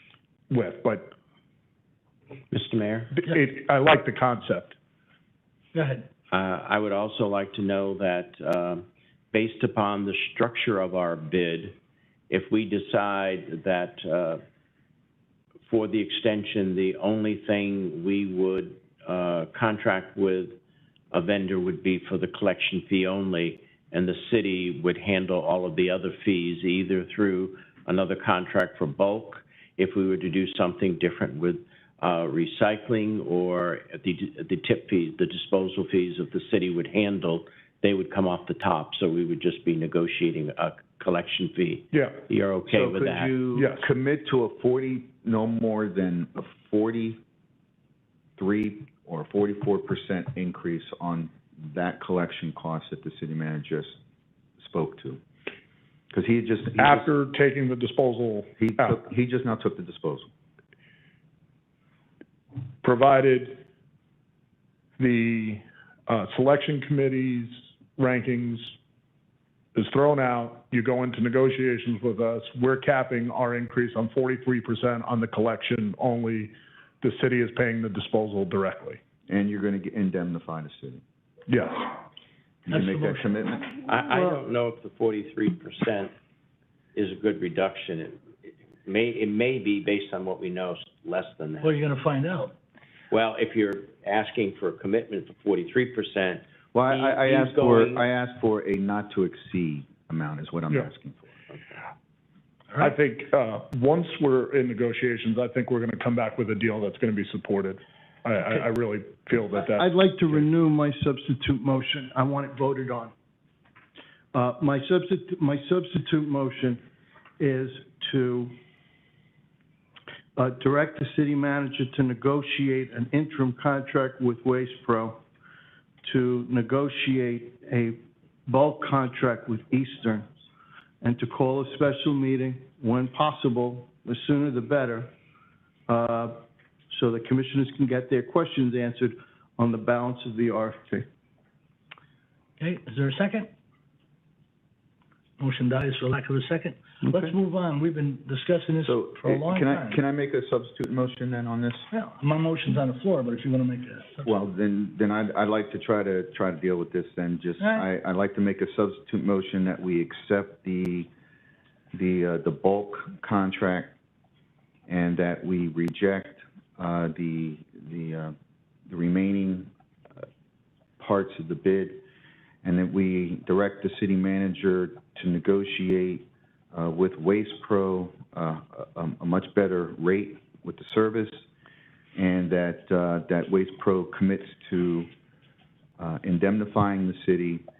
with, but Mr. Mayor, it, I like the concept. Go ahead. uh, I would also like to know that, uh, based upon the structure of our bid, if we decide that, uh, for the extension, the only thing we would, uh, contract with a vendor would be for the collection fee only, and the city would handle all of the other fees either through another contract for bulk, if we were to do something different with uh, recycling or at the at the tip fees, the disposal fees that the city would handle, they would come off the top, so we would just be negotiating a collection fee. Yeah, You're okay with that? So could you Yes. commit to a forty, no more than a forty-three or forty-four percent increase on that collection cost that the city manager just spoke to? Because he just, he just, after taking the disposal, he took, he just now took the disposal. provided the, uh, selection committee's rankings is thrown out, you go into negotiations with us, we're capping our increase on forty-three percent on the collection only. The city is paying the disposal directly. And you're gonna get- indemnify the city. Yes, You That's can make the that commitment? I, I don't know if the forty-three percent is a good reduction. It- It may, it may be based on what we know, s- less than What that. are you gonna find out? Well, if you're asking for a commitment for forty-three percent, Well, I, I I He- he's asked for, going- I asked for a not to exceed amount is what I'm Yeah. asking for. All I right? think, uh, once we're in negotiations, I think we're gonna come back with a deal that's gonna be supported. I, I, I really feel that that. I'd like to renew my substitute motion. I want it voted on. Uh, my substitute, my substitute motion is to uh, direct the city manager to negotiate an interim contract with Waste Pro to negotiate a bulk contract with Eastern and to call a special meeting when possible, the sooner the better, uh, so the commissioners can get their questions answered on the balance of the RFP. Okay, is there a second? Motion dies for lack of a second. Let's move on. We've been discussing this So, for a eh, long can time. I, can I make a substitute motion then on this? Yeah, my motion's on the floor, but if you wanna make a, Well, then, then I'd, I'd like to try to, try to deal with this then, just, All I, right. I'd like to make a substitute motion that we accept the, the, uh, the bulk contract and that we reject, uh, the, the, uh, the remaining uh, parts of the bid and that we direct the city manager to negotiate, uh, with Waste Pro, uh, a, a much better rate with the service and that, uh, that Waste Pro commits to, uh, indemnifying the city,